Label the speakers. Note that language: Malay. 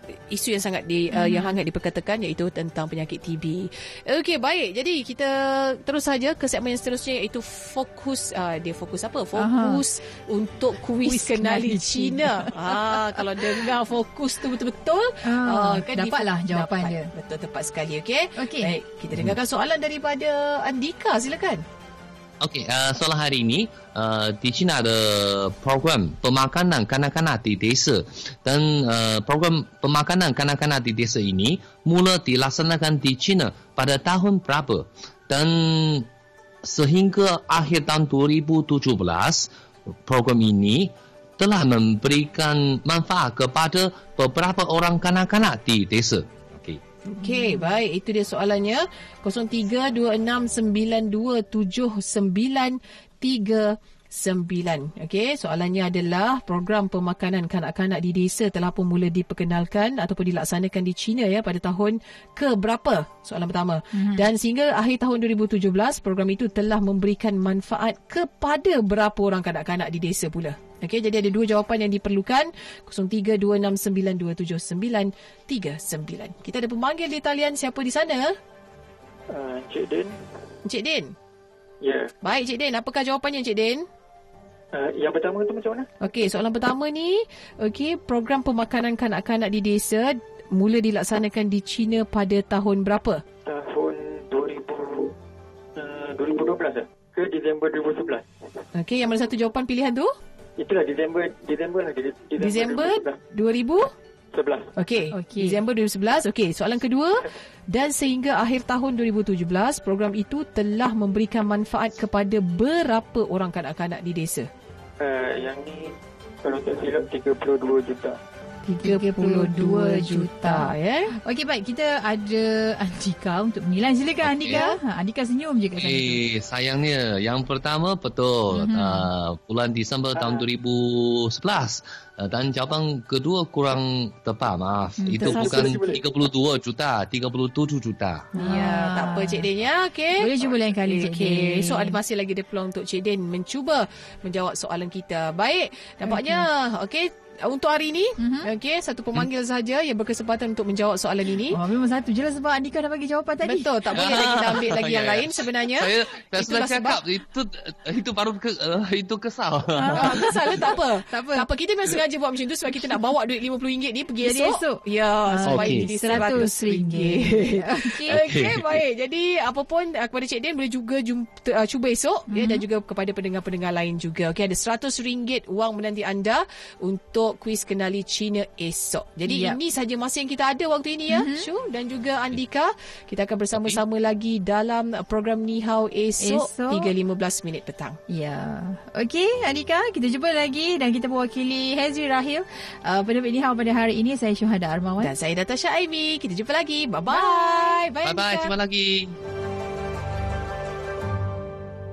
Speaker 1: isu yang sangat di uh, yang hangat diperkatakan iaitu tentang penyakit TB. Okey, baik. Jadi kita terus saja ke segmen yang seterusnya iaitu fokus uh, dia fokus apa? Fokus Aha. untuk kuis, kenali, kenali Cina. ah, kalau dengar fokus tu betul-betul
Speaker 2: ah, uh, kan dapatlah jawapan dapat. dia.
Speaker 1: Betul tepat sekali, okey? Okay. Baik, kita dengarkan soalan daripada Andika, silakan.
Speaker 3: Okey, uh, soalan hari ini uh, di China ada program pemakanan kanak-kanak di desa dan uh, program pemakanan kanak-kanak di desa ini mula dilaksanakan di China pada tahun berapa dan sehingga akhir tahun 2017 program ini telah memberikan manfaat kepada beberapa orang kanak-kanak di desa.
Speaker 1: Okey, hmm. baik. Itu dia soalannya. 0326927939. Okey, soalannya adalah program pemakanan kanak-kanak di desa telah pun mula diperkenalkan ataupun dilaksanakan di China ya pada tahun ke berapa? Soalan pertama. Mm-hmm. Dan sehingga akhir tahun 2017, program itu telah memberikan manfaat kepada berapa orang kanak-kanak di desa pula? Okey, jadi ada dua jawapan yang diperlukan. 0326927939. Kita ada pemanggil di talian siapa di sana?
Speaker 4: Uh, Cik Din.
Speaker 1: Cik Din.
Speaker 4: Ya. Yeah.
Speaker 1: Baik Cik Din, apakah jawapannya Cik Din?
Speaker 4: Uh, yang pertama tu macam mana?
Speaker 1: Okey, soalan pertama ni, okey, program pemakanan kanak-kanak di desa mula dilaksanakan di China pada tahun berapa?
Speaker 4: Tahun 2000 uh, 2012 eh? ke Disember 2011.
Speaker 1: Okey, yang mana satu jawapan pilihan tu?
Speaker 4: Itulah Disember Disember lah
Speaker 1: Disember, Disember 2011. 11. Okey. Okay. Disember 2011. Okey, soalan kedua dan sehingga akhir tahun 2017 program itu telah memberikan manfaat kepada berapa orang kanak-kanak di desa?
Speaker 4: Uh, yang ni kalau tak silap 32 juta.
Speaker 1: 32 juta ya.
Speaker 2: Okey baik kita ada Andika untuk menilai silakan okay. Andika. Ha Andika senyum je kat sana.
Speaker 3: Eh sayangnya yang pertama betul mm-hmm. uh, bulan Disember tahun 2011 uh, dan jawapan kedua kurang tepat maaf. Hmm, Itu bukan 32 juta, 37 juta.
Speaker 1: Ya, ah. tak apa Cik Din ya. Okey.
Speaker 2: Boleh cuba lain kali Cik Din.
Speaker 1: So ada masih lagi ada peluang untuk Cik Din mencuba menjawab soalan kita. Baik. Nampaknya okey okay untuk hari ini mm-hmm. okey satu pemanggil mm. saja yang berkesempatan untuk menjawab soalan ini
Speaker 2: oh memang satu jelas sebab Andika dah bagi jawapan tadi
Speaker 1: betul tak boleh lagi kita ambil lagi yang lain sebenarnya
Speaker 3: saya saya sudah cakap sebab... itu itu baru ke, uh, itu kesal
Speaker 1: uh, kesal tak apa tak apa tak apa kita memang sengaja buat macam tu sebab kita nak bawa duit RM50 ni pergi jadi esok, esok. ya uh, supaya okay. jadi RM100 okey okey baik jadi apapun uh, kepada Cik Din boleh juga jumpa, uh, cuba esok mm-hmm. ya dan mhm. juga kepada pendengar-pendengar lain juga okey ada RM100 wang menanti anda untuk untuk kuis kenali Cina esok. Jadi yep. ini saja masa yang kita ada waktu ini ya, mm-hmm. Shu dan juga Andika. Kita akan bersama-sama okay. lagi dalam program Ni Hao esok, esok. 3.15 minit petang.
Speaker 2: Ya. Okey Andika, kita jumpa lagi dan kita mewakili Hezri Rahil uh, pada Ni Hao pada hari ini. Saya Syuhada Armawan.
Speaker 1: Dan saya Natasha Aimi. Kita jumpa lagi. Bye-bye.
Speaker 3: Bye-bye. Bye-bye. Jumpa lagi.